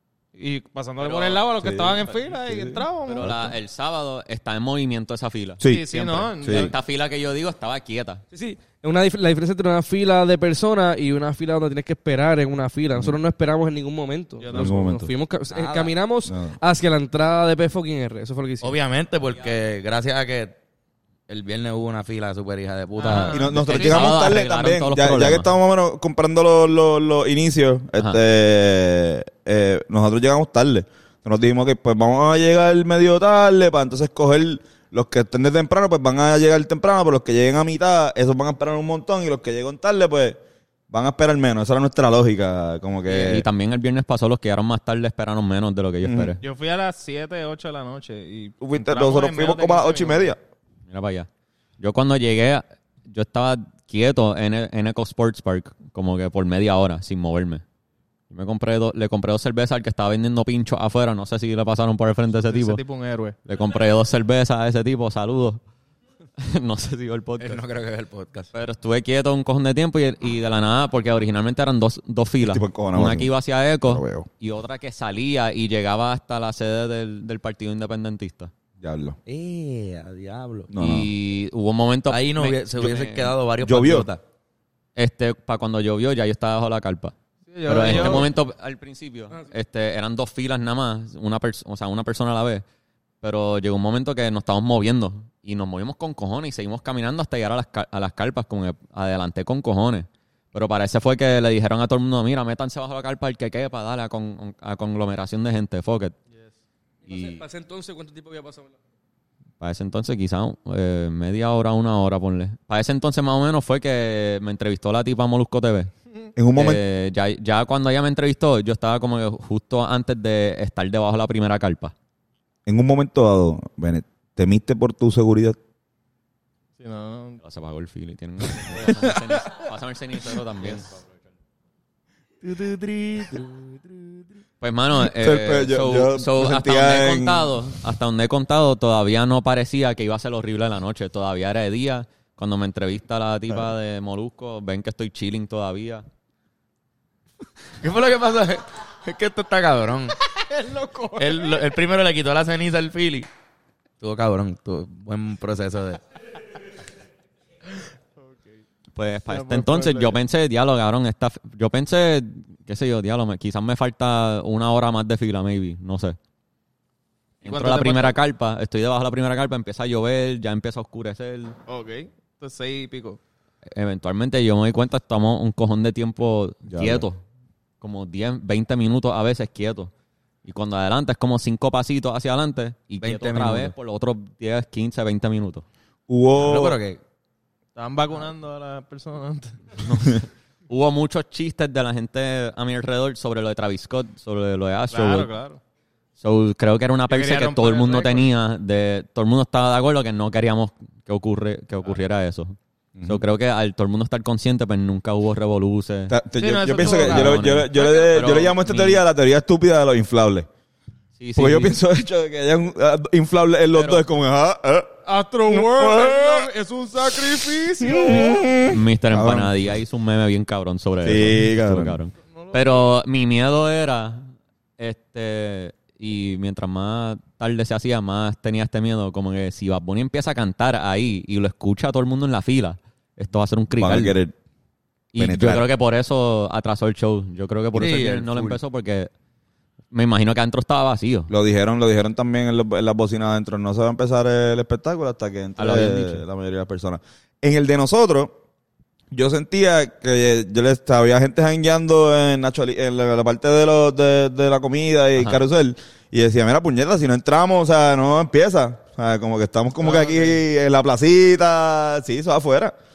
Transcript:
Y pasándole por el lado a los que sí, estaban en fila y entrábamos. Pero la- el sábado está en movimiento esa fila. Sí, sí, sí, no. Sí. Esta fila que yo digo estaba quieta. Sí, sí. Una dif- la diferencia entre una fila de personas y una fila donde tienes que esperar en una fila. Nosotros no esperamos en ningún momento. Yo tampoco. Nos- nos momento. fuimos ca- o sea, Nada. caminamos Nada. hacia la entrada de P fucking R. Eso fue lo que hicimos. Obviamente, porque gracias a que el viernes hubo una fila super hija de puta. Y no- nosotros Sí, llegamos sábado tarde arreglaron también. todos los Ya, ya problemas. que estábamos más o menos comprando los, los- los inicios, Ajá. este, eh, nosotros llegamos tarde. Nos dijimos que pues vamos a llegar medio tarde para entonces coger los que estén de temprano, pues van a llegar temprano, pero los que lleguen a mitad, esos van a esperar un montón y los que lleguen tarde, pues van a esperar menos. Esa era nuestra lógica, como que... Y también el viernes pasó, los que llegaron más tarde esperaron menos de lo que yo esperé. Yo fui a las 7, 8 de la noche. Y Fuiste- entramos nosotros en fuimos menos de como a las 15 ocho y minutos. media. Mira para allá. Yo cuando llegué, yo estaba quieto en, e- en Eco Sports Park, como que por media hora, sin moverme. Yo me compré do- le compré dos cervezas al que estaba vendiendo pinchos afuera. No sé si le pasaron por el frente a ese tipo. Ese tipo un héroe. Le compré dos cervezas a ese tipo. Saludos. no sé si vio el podcast. Él no creo que vea el podcast. Pero estuve quieto un cojón de tiempo y, y de la nada, porque originalmente eran dos, dos filas. Tipo encojonado, Una así. que iba hacia Lo Eco veo. y otra que salía y llegaba hasta la sede del, del Partido Independentista. Diablo. Eh, a diablo. No, y hubo un momento... Ahí no me- hubiese- se yo- hubiesen me- quedado varios Llovió. patriotas. Este, para cuando llovió, ya yo estaba bajo la carpa. Yo- Pero en yo- este momento, al principio, este, eran dos filas nada más, una pers- o sea, una persona a la vez. Pero llegó un momento que nos estábamos moviendo y nos movimos con cojones y seguimos caminando hasta llegar a las, car- a las carpas, como que adelanté con cojones. Pero parece fue que le dijeron a todo el mundo, mira, métanse bajo la carpa el que quepa, dale a, con- a conglomeración de gente, fuck it". Y Para ese entonces, ¿cuánto tiempo había pasado? para ese entonces quizás media hora, una hora, ponle. Para ese entonces más o menos fue que me entrevistó la tipa Molusco TV. En un momento... Eh, ya, ya cuando ella me entrevistó, yo estaba como que justo antes de estar debajo de la primera carpa. En un momento dado, Bennett, temiste por tu seguridad. Sí, no, no. Se apagó el fili. Tienen... Pásame el cenicero también. Pues, mano, eh, Yo- so- yo so, me hasta, sentía donde he en- contado, hasta donde he contado, todavía no parecía que iba a ser horrible la noche. Todavía era de día. Cuando me entrevista la tipa de Molusco, ven que estoy chilling todavía. ¿Qué fue lo que pasó? Es que esto está cabrón. El, el primero le quitó la ceniza al Philly. Estuvo cabrón, tuvo buen proceso de. Pues para este entonces yo pensé, diálogo, cabrón, esta, f- yo pensé, qué sé yo, diálogo, me- quizás me falta una hora más de fila, maybe, no sé. Entro cuánto a la te primera carpa, estoy debajo de la primera carpa, empieza a llover, ya empieza a oscurecer. Ok. Entonces, seis y pico. Eventualmente yo me doy cuenta, estamos un cojón de tiempo Ya, quietos, como 10, 20 minutos a veces quietos. Y cuando adelante es como cinco pasitos hacia adelante y 20 quieto otra vez minutos. por los otros 10, 15, 20 minutos. Hubo... No, pero que. Oh. Estaban vacunando a las personas antes. Hubo muchos chistes de la gente a mi alrededor sobre lo de Travis Scott, sobre lo de Astro Claro, claro. So, creo que era una Que persa quería que romper todo el el mundo récord. tenía, de todo el mundo estaba de acuerdo que no queríamos que ocurre que ocurriera eso. So, creo que al todo el mundo estar consciente, pues nunca hubo revoluces. Ta- te- Sí, yo, no, yo eso pienso que estuvo yo, le- cabrón, yo le- eh. yo le, Pero yo le llamo a esta mi- teoría la teoría estúpida de los inflables. Sí, sí, Porque pues yo pienso, sí. de hecho, de que hayan ah, inflables en los dos. Es como, ah, ah. Astro World es un sacrificio. Mr. Cabrón. Empanadilla hizo un meme bien cabrón sobre Sí, eso. cabrón. Estuvo Pero mi miedo era, este, y mientras más tarde se hacía, más tenía este miedo, como que si Bad Bunny empieza a cantar ahí y lo escucha todo el mundo en la fila, esto va a ser un Van a crical. querer. Y Penetrar. yo creo que por eso atrasó el show. Yo creo que por eso Sí, el viernes el no lo full. empezó porque me imagino que adentro estaba vacío. Lo dijeron, lo dijeron también en, los- en las bocinas adentro. No se va a empezar el espectáculo hasta que entre Ah, lo habían dicho. la mayoría de las personas. En el de nosotros, yo sentía que yo les había gente jangueando en, Nacho Ali- en la, la parte de, los, de, de la comida y el Ajá. carrusel. Y decía, mira, puñeta, si no entramos, o sea, no empieza. O sea, como que estamos como que Ah, aquí en la placita, sí, eso va afuera.